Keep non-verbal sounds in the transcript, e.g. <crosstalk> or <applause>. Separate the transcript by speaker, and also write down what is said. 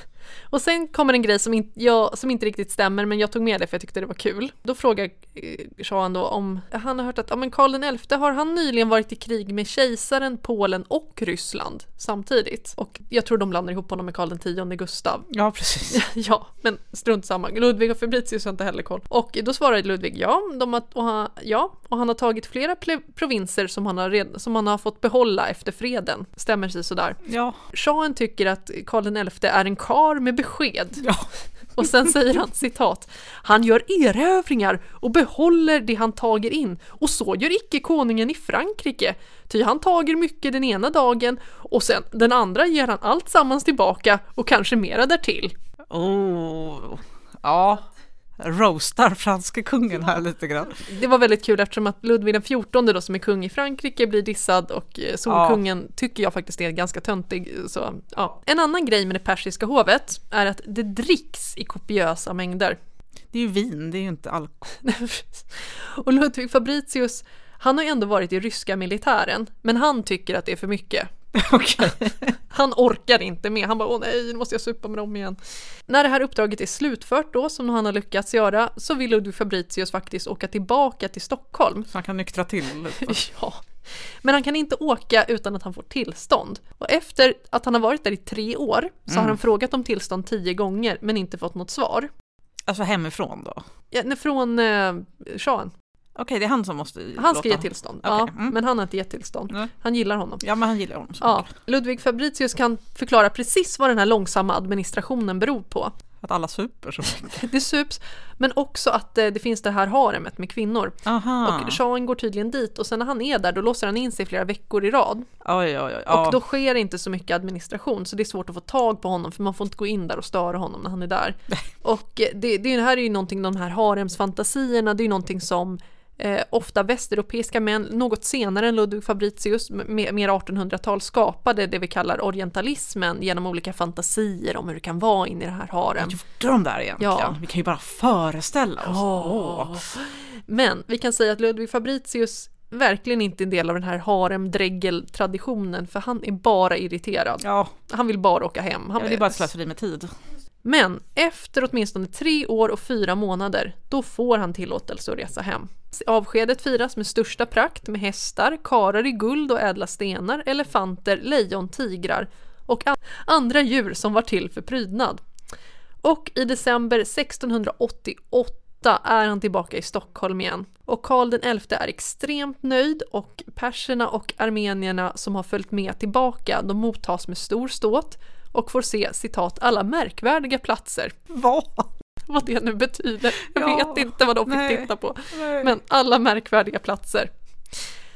Speaker 1: Och sen kommer en grej som, in, jag, som inte riktigt stämmer men jag tog med det för jag tyckte det var kul. Då frågar eh, Jean då om, han har hört att ja, men Karl XI har han nyligen varit i krig med kejsaren, Polen och Ryssland samtidigt. Och jag tror de blandar ihop honom med Karl X Gustav. <laughs>
Speaker 2: Ja, precis.
Speaker 1: Ja, men strunt samma. Ludvig och Fabritius har inte heller koll. Och då svarade Ludvig ja, de har, och, han, ja och han har tagit flera ple- provinser som han, har red, som han har fått behålla efter freden. Stämmer sig sådär.
Speaker 2: Ja.
Speaker 1: Shahen tycker att Karl XI är en kar med besked.
Speaker 2: ja.
Speaker 1: Och sen säger han citat. Han gör erövringar och behåller det han tager in och så gör icke konungen i Frankrike. Ty han tager mycket den ena dagen och sen den andra ger han allt sammans tillbaka och kanske mera därtill.
Speaker 2: Oh. Ja. Roastar franske kungen här lite grann.
Speaker 1: Det var väldigt kul eftersom att Ludvig den XIV då som är kung i Frankrike blir dissad och eh, Solkungen tycker jag faktiskt är ganska töntig. Så, ja. En annan grej med det persiska hovet är att det dricks i kopiösa mängder.
Speaker 2: Det är ju vin, det är ju inte alkohol.
Speaker 1: <laughs> och Ludvig Fabricius, han har ju ändå varit i ryska militären, men han tycker att det är för mycket.
Speaker 2: Okej.
Speaker 1: Han orkar inte med, han bara åh nej, nu måste jag supa med dem igen. När det här uppdraget är slutfört då, som han har lyckats göra, så vill Ludvig Fabricius faktiskt åka tillbaka till Stockholm.
Speaker 2: Så han kan nyktra till lite.
Speaker 1: <laughs> Ja. Men han kan inte åka utan att han får tillstånd. Och efter att han har varit där i tre år så har han frågat om tillstånd tio gånger men inte fått något svar.
Speaker 2: Alltså hemifrån då? Okej,
Speaker 1: Ja, nej, från eh, shahen.
Speaker 2: det är han som måste
Speaker 1: Han
Speaker 2: typ låta-
Speaker 1: ska ge tillstånd.
Speaker 2: Okej,
Speaker 1: Ja,
Speaker 2: mm.
Speaker 1: Men han har inte gett tillstånd.
Speaker 2: Nej.
Speaker 1: Han gillar honom.
Speaker 2: Ja, men han gillar honom. Så.
Speaker 1: Ja, Ludvig Fabricius kan förklara precis vad den här långsamma administrationen beror på. <laughs>
Speaker 2: Att alla super så mycket.
Speaker 1: Det sups, men också att eh, det finns det här haremet med kvinnor.
Speaker 2: Aha.
Speaker 1: Och shahen går tydligen dit och sen när han är där då låser han in sig flera veckor i rad.
Speaker 2: Oj, oj, oj.
Speaker 1: Och då sker inte så mycket administration så det är svårt att få tag på honom för man får inte gå in där och störa honom när han är där. Och eh, det, det här är ju någonting, de här haremsfantasierna, det är ju någonting som eh, ofta västeuropeiska män, något senare än Ludwig Fabricius, m- mer mer 1800-tal, skapade det vi kallar orientalismen genom olika fantasier om hur det kan vara in i det här harem.
Speaker 2: gjorde de där egentligen?
Speaker 1: Ja.
Speaker 2: Vi kan ju bara föreställa oss.
Speaker 1: Åh. Men vi kan säga att Ludwig Fabricius verkligen inte är en del av den här harem-dregel-traditionen för han är bara irriterad.
Speaker 2: Ja,
Speaker 1: Han vill bara åka hem. Han
Speaker 2: ja, det är bara ett slöseri med tid.
Speaker 1: Men efter åtminstone tre år och fyra månader, då får han tillåtelse att resa hem. Avskedet firas med största prakt med hästar, karar i guld och ädla stenar, elefanter, lejon, tigrar och an- andra djur som var till för prydnad. Och i december 1688 är han tillbaka i Stockholm igen. Och Karl XI är extremt nöjd och perserna och armenierna som har följt med tillbaka de mottas med stor ståt och får se citat alla märkvärdiga platser. <laughs>
Speaker 2: Vad?
Speaker 1: <laughs> Vad det nu betyder. Jag
Speaker 2: Ja,
Speaker 1: vet inte vad de fick
Speaker 2: nej.
Speaker 1: titta på.
Speaker 2: Nej.
Speaker 1: Men alla märkvärdiga platser.